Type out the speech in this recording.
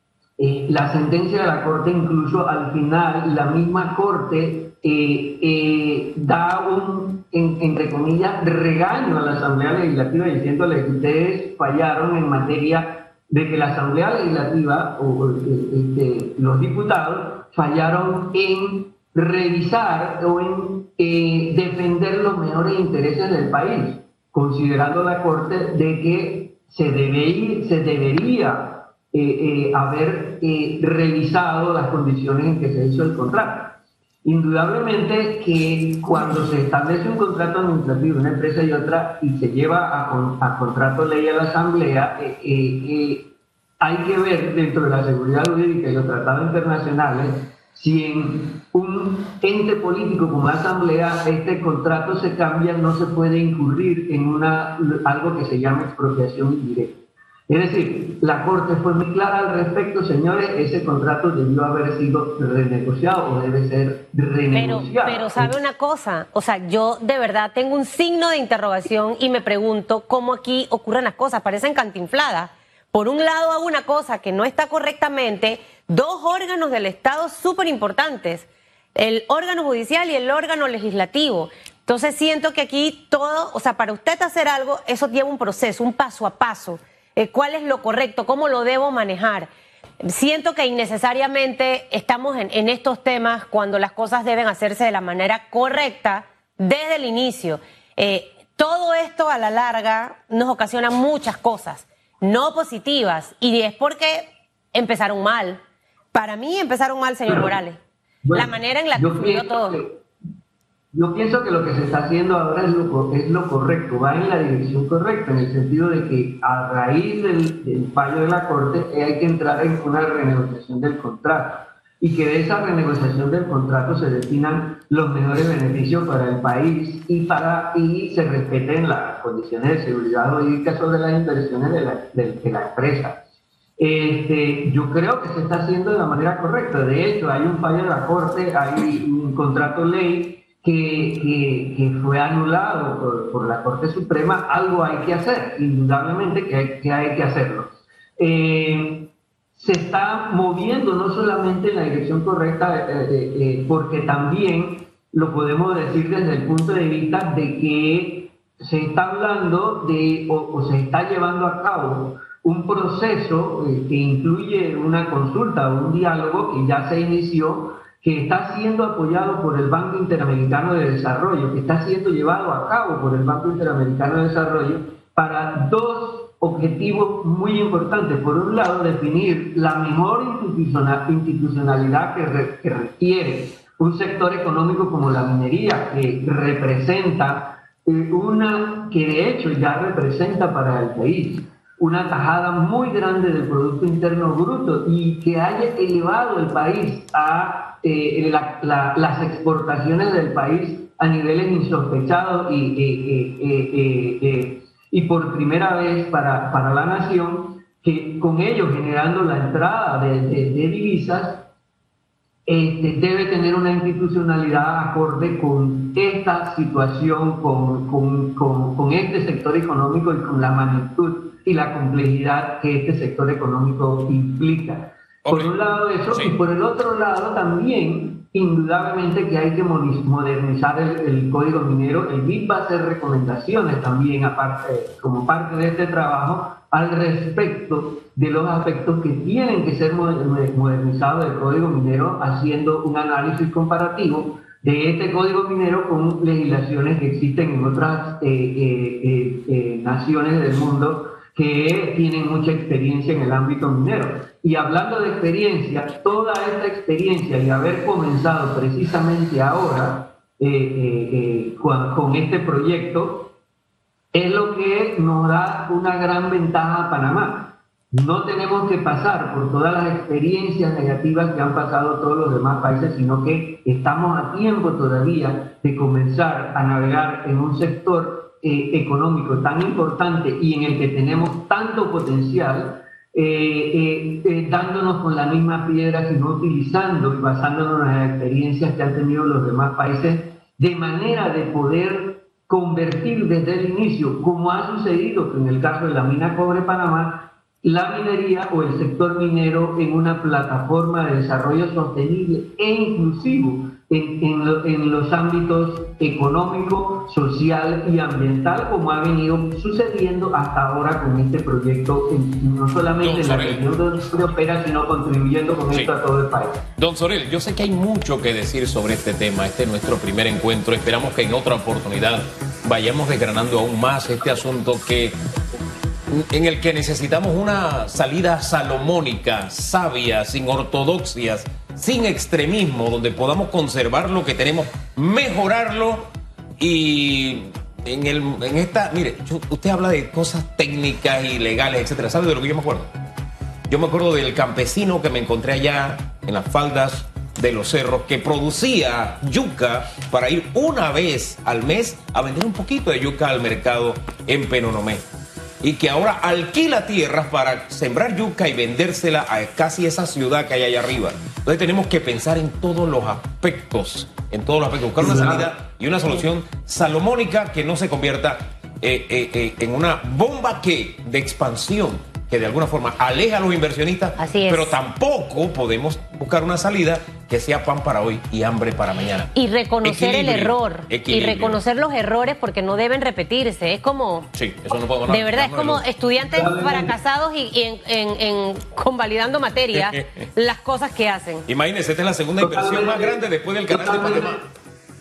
eh, la sentencia de la Corte, incluso al final la misma Corte eh, eh, da un, entre comillas, regaño a la Asamblea Legislativa diciéndole que ustedes fallaron en materia de que la Asamblea Legislativa o este, los diputados fallaron en revisar o en eh, defender los mejores intereses del país, considerando la Corte de que se, debe, se debería haber revisado las condiciones en que se hizo el contrato. Indudablemente que cuando se establece un contrato administrativo una empresa y otra y se lleva a, contrato ley a la Asamblea, eh, eh, eh, hay que ver dentro de la seguridad jurídica y los tratados internacionales si en un ente político como la Asamblea este contrato se cambia, no se puede incurrir en una, algo que se llama expropiación indirecta. Es decir, la Corte fue muy clara al respecto, señores, ese contrato debió haber sido renegociado o debe ser renegociado. Pero, pero sabe una cosa, o sea, yo de verdad tengo un signo de interrogación y me pregunto cómo aquí ocurren las cosas, parecen cantinfladas. Por un lado hago una cosa que no está correctamente, dos órganos del Estado súper importantes, el órgano judicial y el órgano legislativo. Entonces siento que aquí todo, o sea, para usted hacer algo, eso lleva un proceso, un paso a paso. Eh, cuál es lo correcto, cómo lo debo manejar. Siento que innecesariamente estamos en, estos temas cuando las cosas deben hacerse de la manera correcta desde el inicio. Eh, todo esto a la larga nos ocasiona muchas cosas no positivas y es porque empezaron mal. Para mí empezaron mal, señor Morales. la manera en la que fluyó todo. Yo pienso que lo que se está haciendo ahora es lo, es lo correcto, va en la dirección correcta, en el sentido de que a raíz del, fallo de la Corte hay que entrar en una renegociación del contrato y que de esa renegociación del contrato se destinan los mejores beneficios para el país y, para, y se respeten las condiciones de seguridad jurídica sobre las inversiones de la, de, la empresa. Este, yo creo que se está haciendo de la manera correcta. De hecho, hay un fallo de la Corte, hay un contrato ley que, que, fue anulado por, la Corte Suprema, algo hay que hacer, indudablemente que hay que, hay que hacerlo. Eh, se está moviendo no solamente en la dirección correcta, eh, eh, porque también lo podemos decir desde el punto de vista de que se está hablando de o, se está llevando a cabo un proceso que incluye una consulta o un diálogo que ya se inició que está siendo apoyado por el Banco Interamericano de Desarrollo, que está siendo llevado a cabo por el Banco Interamericano de Desarrollo para dos objetivos muy importantes. Por un lado, definir la mejor institucionalidad que, requiere un sector económico como la minería, que representa eh, una, que de hecho ya representa para el país una tajada muy grande del Producto Interno Bruto y que haya elevado el país a eh, las exportaciones del país a niveles insospechados y, eh, eh, y por primera vez para, para, la nación, que con ello generando la entrada de, divisas, este, debe tener una institucionalidad acorde con esta situación, con, con, con, con, este sector económico y con la magnitud y la complejidad que este sector económico implica. Por un lado eso, y por el otro lado también, indudablemente que hay que modernizar el, código minero. El BID va a hacer recomendaciones también, aparte, como parte de este trabajo, al respecto de los aspectos que tienen que ser modernizados del código minero, haciendo un análisis comparativo de este código minero con legislaciones que existen en otras eh, eh, eh, naciones del mundo que tienen mucha experiencia en el ámbito minero. Y hablando de experiencia, toda esta experiencia y haber comenzado precisamente ahora con, con este proyecto es lo que nos da una gran ventaja a Panamá no tenemos que pasar por todas las experiencias negativas que han pasado todos los demás países, sino que estamos a tiempo todavía de comenzar a navegar en un sector eh, económico tan importante y en el que tenemos tanto potencial, eh, eh, dándonos con la misma piedra, sino utilizando y basándonos en las experiencias que han tenido los demás países, de manera de poder convertir desde el inicio, como ha sucedido en el caso de la mina Cobre Panamá, la minería o el sector minero en una plataforma de desarrollo sostenible e inclusivo en, los ámbitos económico, social y ambiental, como ha venido sucediendo hasta ahora con este proyecto, no solamente en la región donde opera, sino contribuyendo con esto a todo el país. Don Sorel, yo sé que hay mucho que decir sobre este tema. Este es nuestro primer encuentro. Esperamos que en otra oportunidad vayamos desgranando aún más este asunto que en el que necesitamos una salida salomónica, sabia, sin ortodoxias, sin extremismo, donde podamos conservar lo que tenemos, mejorarlo y en, el, en esta, mire, usted habla de cosas técnicas y legales, etcétera. ¿Sabe de lo que yo me acuerdo? Yo me acuerdo del campesino que me encontré allá en las faldas de los cerros que producía yuca para ir una vez al mes a vender un poquito de yuca al mercado en Penonomé y que ahora alquila tierras para sembrar yuca y vendérsela a casi esa ciudad que hay allá arriba. Entonces tenemos que pensar en todos los aspectos, en todos los aspectos, buscar una salida y una solución salomónica que no se convierta eh, eh, eh, en una bomba que de expansión que de alguna forma aleja a los inversionistas, pero tampoco podemos buscar una salida que sea pan para hoy y hambre para mañana. Y reconocer el error. Y reconocer los errores porque no deben repetirse. Es como... Sí, eso no puedo De verdad, es como estudiantes fracasados y, en, convalidando materia las cosas que hacen. Imagínense, esta es la segunda inversión más grande después del canal de Panamá.